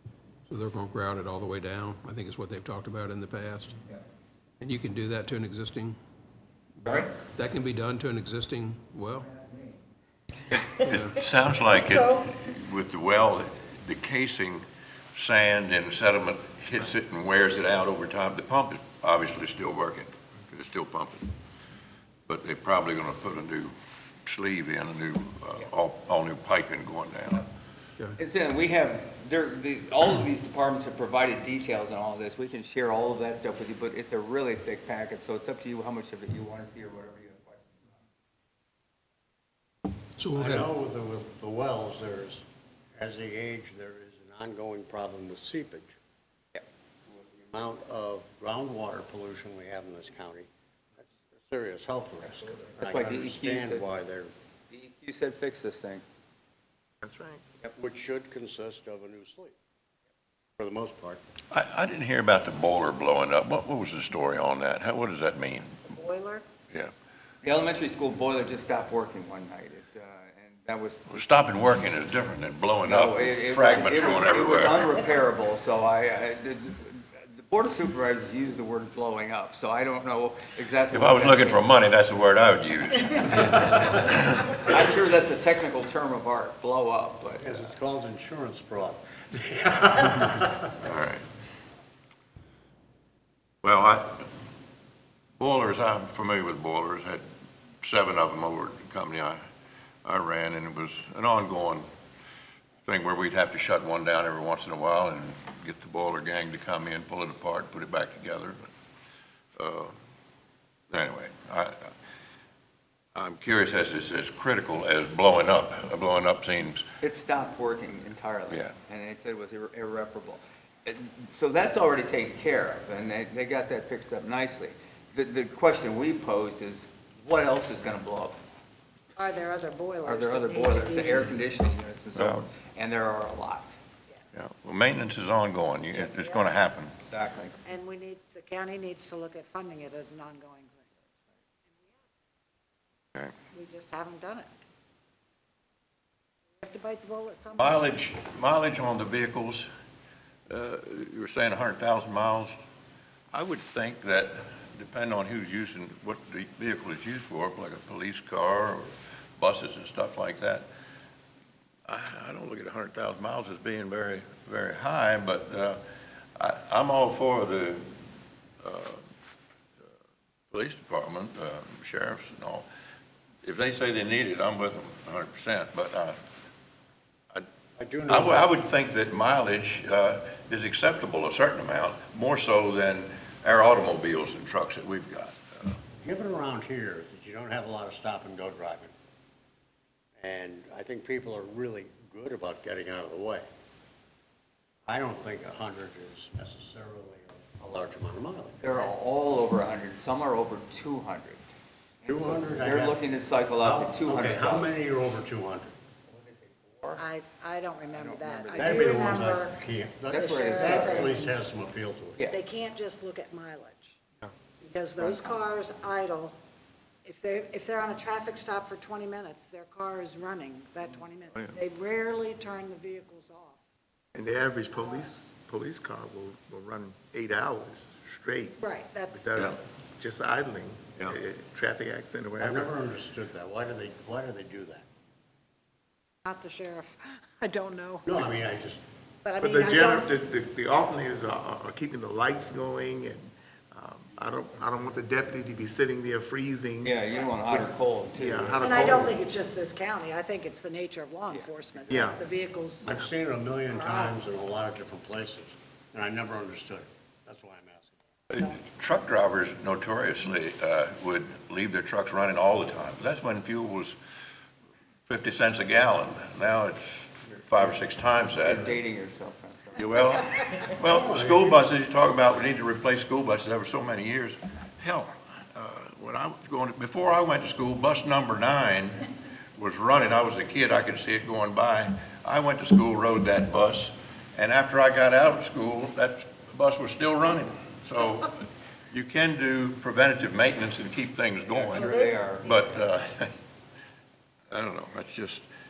So they're going to grout it all the way down, I think is what they've talked about in the past. Yeah. And you can do that to an existing, Sorry? that can be done to an existing well? It sounds like it, So- with the well, the casing, sand and sediment hits it and wears it out over time. The pump is obviously still working, 'cause it's still pumping. But they're probably gonna put a new sleeve in, a new, uh, all, all new piping going down. It's, in- we have, there, the, all of these departments have provided details on all this. We can share all of that stuff with you, but it's a really thick packet, so it's up to you how much of it you want to see or whatever you have. So we'll I have, know with the, with the wells, there's, as they age, there is an ongoing problem with seepage. Yep. The Amount of groundwater pollution we have in this county, that's a serious health risk. And That's I why can DEQ said- understand why they're, DEQ said fix this thing. which should consist of a new sleeve, for the most part. I, I didn't hear about the boiler blowing up. What, what was the story on that? How, what does that mean? boiler? Yeah. The elementary school boiler just stopped working one night, it, uh, and that was. Well, Stopping working is different than blowing No, up, it- it was- fragments it was- going It was everywhere. unrepairable, so I, I did, the board of supervisors used the word blowing up, so I don't know exactly. If what I was that looking means. for money, that's the word I would use. I'm sure that's a technical term of art, blow up, but. As it's called, insurance fraud. All right. Well, I, boilers, I'm familiar with boilers, had seven of them over at the company I, I ran, and it was an ongoing thing where we'd have to shut one down every once in a while and get the boiler gang to come in, pull it apart, put it back together. But, uh, Anyway, I, I- I'm curious as it's as critical as blowing up. Blowing up seems, It stopped working entirely. Yeah. And they said it was irre- irreparable. And So that's already taken care of, and they, they got that fixed up nicely. The, the question we posed is, what else is gonna blow up? Are there other boilers? Are there that other need to boilers, be- air conditioning units and so Yeah. on? And there are a lot. you know, well, maintenance is ongoing. You- It's going to happen. Exactly. And we need, the county needs to look at funding it as an ongoing thing. Okay. We just haven't done it. We have to bite the bullet somehow. Mileage, mileage on the vehicles, uh, you were saying 100,000 miles. I would think that, depending on who's using, what the vehicle is used for, like a police car or buses and stuff like that, I I don't look at 100,000 miles as being very, very high, but uh, I- I'm all for the uh, uh, police department, uh, sheriffs and all. If they say they need it, I'm with them 100%, but I I do I know. would, I would think that mileage uh, is acceptable, a certain amount, more so than our automobiles and trucks that we've got. given around here that you don't have a lot of stop and go driving. And I think people are really good about getting out of the way. I don't think a hundred is necessarily a large amount of mileage. There are all over 100, some are over 200. Two hundred, I have. They're looking to cycle out to Okay, how 200,000. many are over two hundred? I, I don't remember that. I That'd do be the ones I remember can't. That- That's where it's that at. At least has some appeal to Yeah. it. they can't just look at mileage. Because those cars idle, if they're, if they're on a traffic stop for 20 minutes, their car is running that 20 Oh, minutes. They rarely turn the vehicles off. And the average police, police car will, will run eight hours straight Right, that's, without just idling, Yeah. eh, traffic accident or I've never whatever. understood that. Why do they, why do they do that? not the sheriff. I don't know. No, I mean, I just, But I But mean, the I general, don't, the, the- the alternators are- are, are keeping the lights going and, um, I don't, I don't want the deputy to be sitting there freezing. Yeah, you don't want hot or cold, too. Yeah, how to and I don't call it. think it's just this county. I think it's the nature of law enforcement. Yeah. The vehicles, I've seen it a million times in a lot of different places, and I never understood it. That's why I'm asking. Uh, Truck drivers notoriously uh, would leave their trucks running all the time. That's when fuel was 50 cents a gallon. Now it's five or six times that. You're dating yourself. I'm sorry. Yeah, Well, well, school buses, you talk about, we need to replace school buses every so many years. Hell, uh, when I was going, before I went to school, bus number nine was running. I was a kid, I could see it going by. I went to school, rode that bus, and after I got out of school, that bus was still running. So you can do preventative maintenance and keep things going. Sure they are. But, uh, I don't know, that's just,